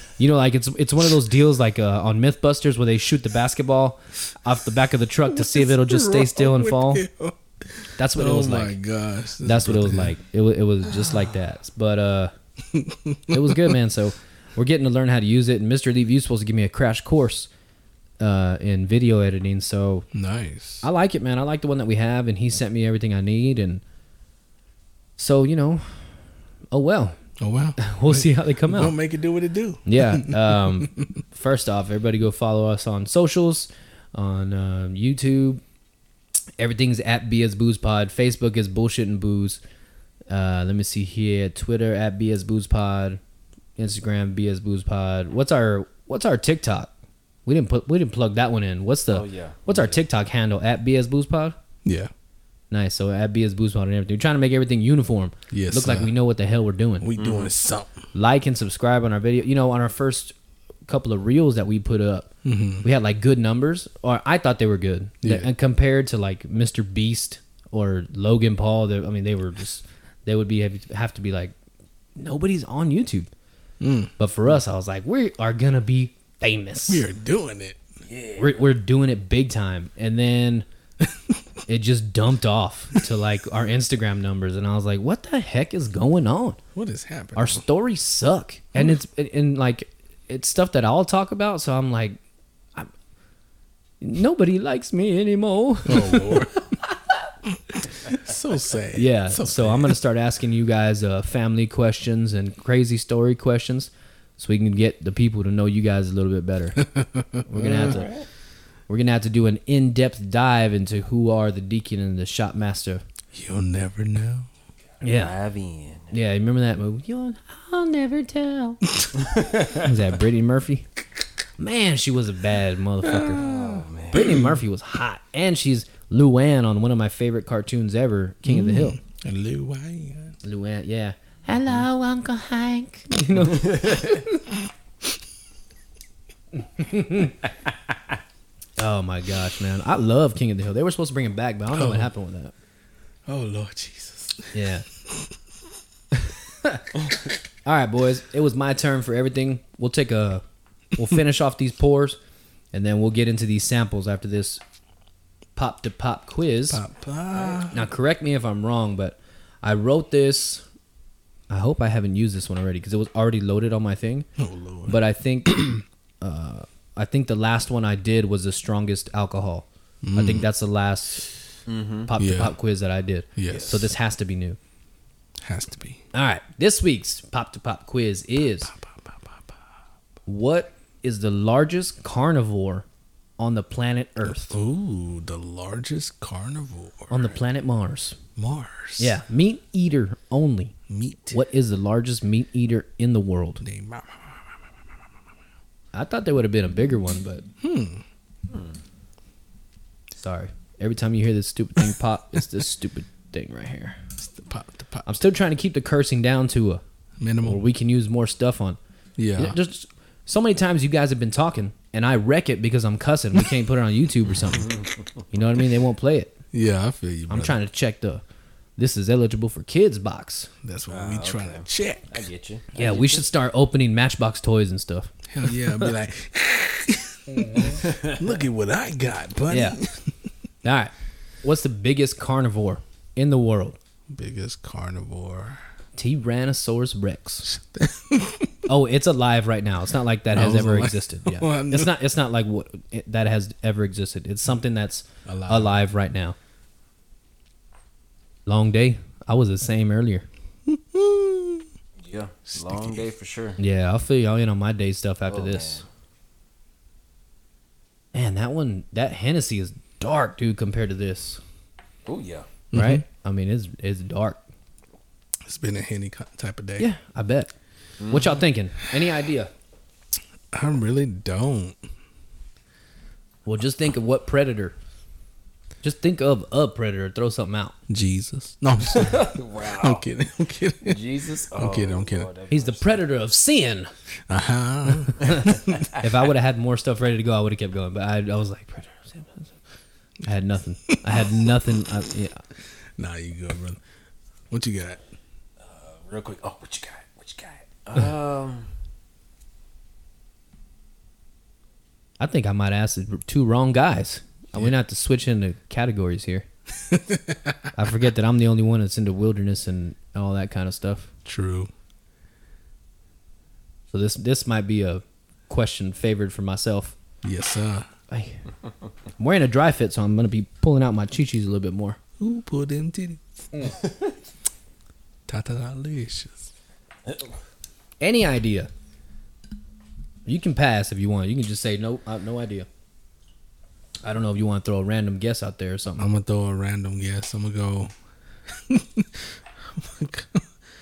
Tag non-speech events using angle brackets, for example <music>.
You know, like it's it's one of those deals like uh, on MythBusters where they shoot the basketball off the back of the truck to see if it'll just stay still and fall. That's what it oh was my like. gosh. That's what it was like. It was, it was just like that. But uh, it was good, man. So we're getting to learn how to use it. And Mr. Lee View's supposed to give me a crash course uh, in video editing. So Nice. I like it, man. I like the one that we have, and he sent me everything I need. And so you know, oh well, Oh wow. we'll <laughs> see how they come out. Don't make it do what it do. Yeah. <laughs> Um, first off, everybody go follow us on socials, on um, YouTube. Everything's at BS Booze Pod. Facebook is Bullshit and Booze. Uh, let me see here. Twitter at BS Booze Pod. Instagram BS Booze Pod. What's our What's our TikTok? We didn't put we didn't plug that one in. What's the Oh, yeah. What's our TikTok handle at BS Booze Pod? Yeah. Nice. So at BS Booze Pod and everything. We're trying to make everything uniform. Yes, Look like we know what the hell we're doing We doing something. like and subscribe on our video. You know, on our first couple of reels that we put up, Mhm. we had like good numbers, or I thought they were good. Yeah. And compared to like Mr. Beast or Logan Paul, they- I mean, they were just they would be have to be like nobody's on YouTube. Mm. But for us, I was like, we are gonna be famous. We are doing it. We're, we're doing it big time. And then <laughs> it just dumped off to like our Instagram numbers, and I was like, "What the heck is going on? What is happening? Our stories suck." And it's and like it's stuff that I'll talk about, so I'm like, I'm, nobody likes me anymore. oh Lord. <laughs> so sad. Yeah, So, so, I'm gonna start asking you guys uh, family questions and crazy story questions, so we can get the people to know you guys a little bit better. <laughs> we're gonna have to, we're gonna have to do an in-depth dive into who are the deacon and the shop master. You'll never know. Yeah, Dive in. yeah. Remember that movie? You'll, I'll never tell. <laughs> was that Brittany Murphy? Man, she was a bad motherfucker. Oh, oh man. Brittany Murphy was hot, and she's Luann on one of my favorite cartoons ever, King of the mm. Hill. And Lou Wayne. Luann, yeah. Hello, Uncle Hank. You know. oh my gosh, man! I love King of the Hill. They were supposed to bring him back, but I don't know what Oh. happened with that. Oh Lord Jesus. Yeah. All right, boys. It was my turn for everything. We'll take a. We'll finish off these pours, and then we'll get into these samples after this pop to pop quiz. Papa. Now, correct me if I'm wrong, but I wrote this. I hope I haven't used this one already because it was already loaded on my thing. Oh Lord. But I think, <clears throat> uh, I think the last one I did was the strongest alcohol. I think that's the last pop to pop quiz that I did. Yes. So this has to be new. has to be. All right, this week's pop to pop quiz is what is the largest carnivore on the planet Earth? Ooh, the largest carnivore On the planet Mars. Mars. Yeah, meat eater only. Meat. What is the largest meat eater in the world? Name. I thought there would have been a bigger one, but Hmm. sorry. Every time you hear this stupid thing pop, it's this stupid thing right here. It's the pop. The pop. I'm still trying to keep the cursing down to a minimal, where we can use more stuff on. Yeah. Yeah, Just so many times you guys have been talking, and I wreck it because I'm cussing. We can't put it on YouTube or something. You know what I mean? They won't play it. Yeah, I feel you. I'm brother. trying to check the this is eligible for kids box. That's what Ah, we trying okay. to check. I get you. Yeah, get we you. should start opening Matchbox toys and stuff. Hell yeah, I'll be like, <laughs> look at what I got, buddy. Yeah. All right. What's the biggest carnivore in the world? Biggest carnivore. Tyrannosaurus Rex. <laughs> oh, it's alive right now. It's not like that has was ever like- existed. <laughs> Yeah. Oh, I knew- it's not. It's not like what it, that has ever existed. It's something that's Alive. alive. right now. Long day. I was the same earlier. <laughs> Yeah. Long day for sure. Yeah, I'll fill y'all in on my day stuff after Oh, this. Man. that one, that Hennessy is dark, dude, compared to this. Oh yeah. Right? Mm-hmm. I mean, it's it's dark. It's been a henny type of day. Yeah, I bet. What y'all mm. thinking? Any idea? I really don't. Well, just think of what predator. Just think of a predator. Throw something out. Jesus. No, I'm, sorry. <laughs> Wow. I'm kidding. I'm kidding. Jesus. I'm kidding, I'm kidding. Lord, He's the predator of sin. Uh huh. <laughs> If I would have had more stuff ready to go, I would have kept going. But I, I was like, predator. of sin. I had nothing. I had nothing. I, yeah. nah, you good, brother. What you got? Real quick. Oh, what you got? What you got? Um. I think I might ask the two wrong guys. I'm gonna have to switch into categories here. I forget that I'm the only one that's into wilderness and all that kind of stuff. True. So this this might be a question favored for myself. Yes, sir. I, I'm wearing a dry fit, so I'm gonna be pulling out my chi-chis a little bit more. Ooh, pull them titties. <laughs> Tata delicious. Any idea? You can pass if you want. You can just say nope. No idea. I don't know if you want to throw a random guess out there or something. I'm gonna throw a random guess. I'm gonna go. <laughs>